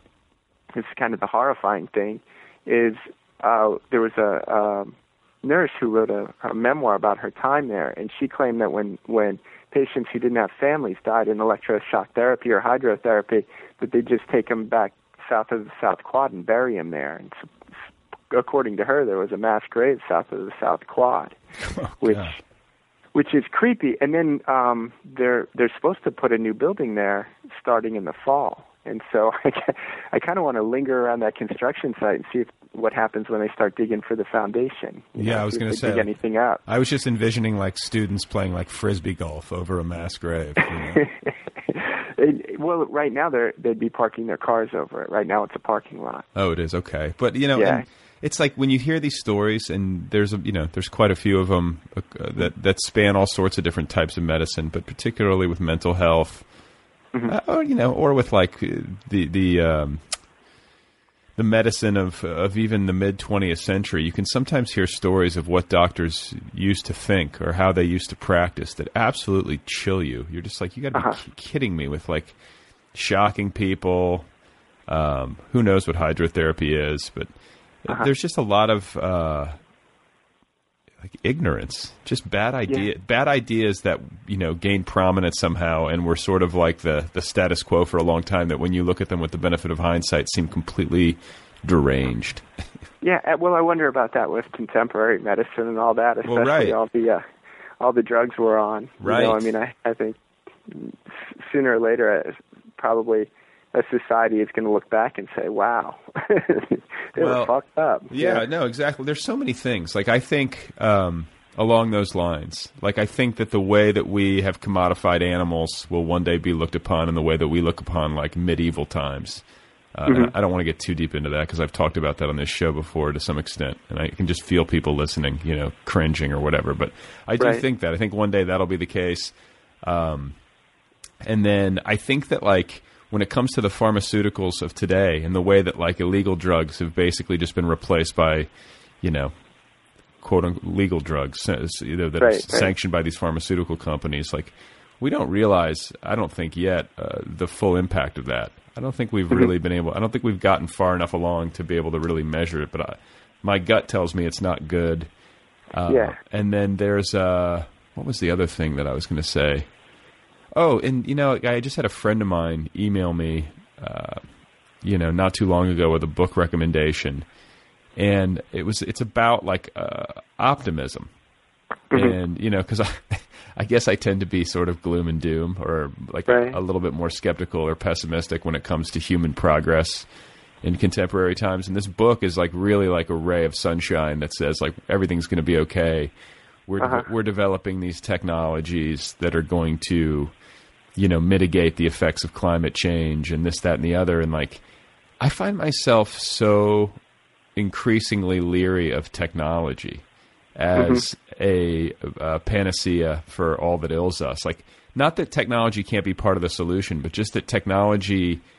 is kind of the horrifying thing is uh, there was a, a nurse who wrote a, a memoir about her time there, and she claimed that when when patients who didn't have families died in electroshock therapy or hydrotherapy, that they just take them back south of the South Quad and bury them there. And so, according to her, there was a mass grave south of the South Quad, Oh, which God. which is creepy. And then um, they're they're supposed to put a new building there starting in the fall. And so I, I kind of want to linger around that construction site and see if, what happens when they start digging for the foundation. Yeah, know, I was gonna say, dig anything up. I was just envisioning like students playing like frisbee golf over a mass grave. You know? It, well, right now they're they'd be parking their cars over it. Right now it's a parking lot. Oh, it is okay, but you know, Yeah. it's like when you hear these stories, and there's a you know, there's quite a few of them uh, that that span all sorts of different types of medicine, but particularly with mental health, uh, or you know, or with like the the um, the medicine of of even the mid 20th century. You can sometimes hear stories of what doctors used to think or how they used to practice that absolutely chill you. You're just like, you got to be Uh-huh. ki- kidding me with like shocking people. Um, who knows what hydrotherapy is, but there's just a lot of uh, like ignorance, just bad idea, bad ideas that you know gain prominence somehow, and were sort of like the the status quo for a long time. That when you look at them with the benefit of hindsight, seem completely deranged. Yeah, uh, well, I wonder about that with contemporary medicine and all that, especially Well, right. all the uh, all the drugs we're on. You know, I mean, I I think sooner or later, uh, probably a society is going to look back and say, "Wow, they Well, were fucked up." Yeah, no, exactly. There's so many things. Like I think um, along those lines. Like I think that the way that we have commodified animals will one day be looked upon in the way that we look upon like medieval times. Uh, and I don't want to get too deep into that because I've talked about that on this show before to some extent, and I can just feel people listening, you know, cringing or whatever. But I do Right. think that. I think one day that'll be the case. Um, and then I think that like when it comes to the pharmaceuticals of today and the way that like illegal drugs have basically just been replaced by, you know, quote unquote legal drugs, uh, you know, that are Right, right. sanctioned by these pharmaceutical companies, like we don't realize, I don't think yet, uh, the full impact of that. I don't think we've really been able. I don't think we've gotten far enough along to be able to really measure it. But I, my gut tells me it's not good. Uh, Yeah. And then there's uh, what was the other thing that I was going to say? Oh, and you know, I just had a friend of mine email me, uh, you know, not too long ago with a book recommendation, and it was it's about like uh, optimism, and you know, because I, I guess I tend to be sort of gloom and doom, or like Right. a, a little bit more skeptical or pessimistic when it comes to human progress in contemporary times. And this book is like really like a ray of sunshine that says like everything's going to be okay. We're Uh-huh. we're developing these technologies that are going to, you know, mitigate the effects of climate change and this, that, and the other. And like, I find myself so increasingly leery of technology as a, a panacea for all that ails us. Like, not that technology can't be part of the solution, but just that technology,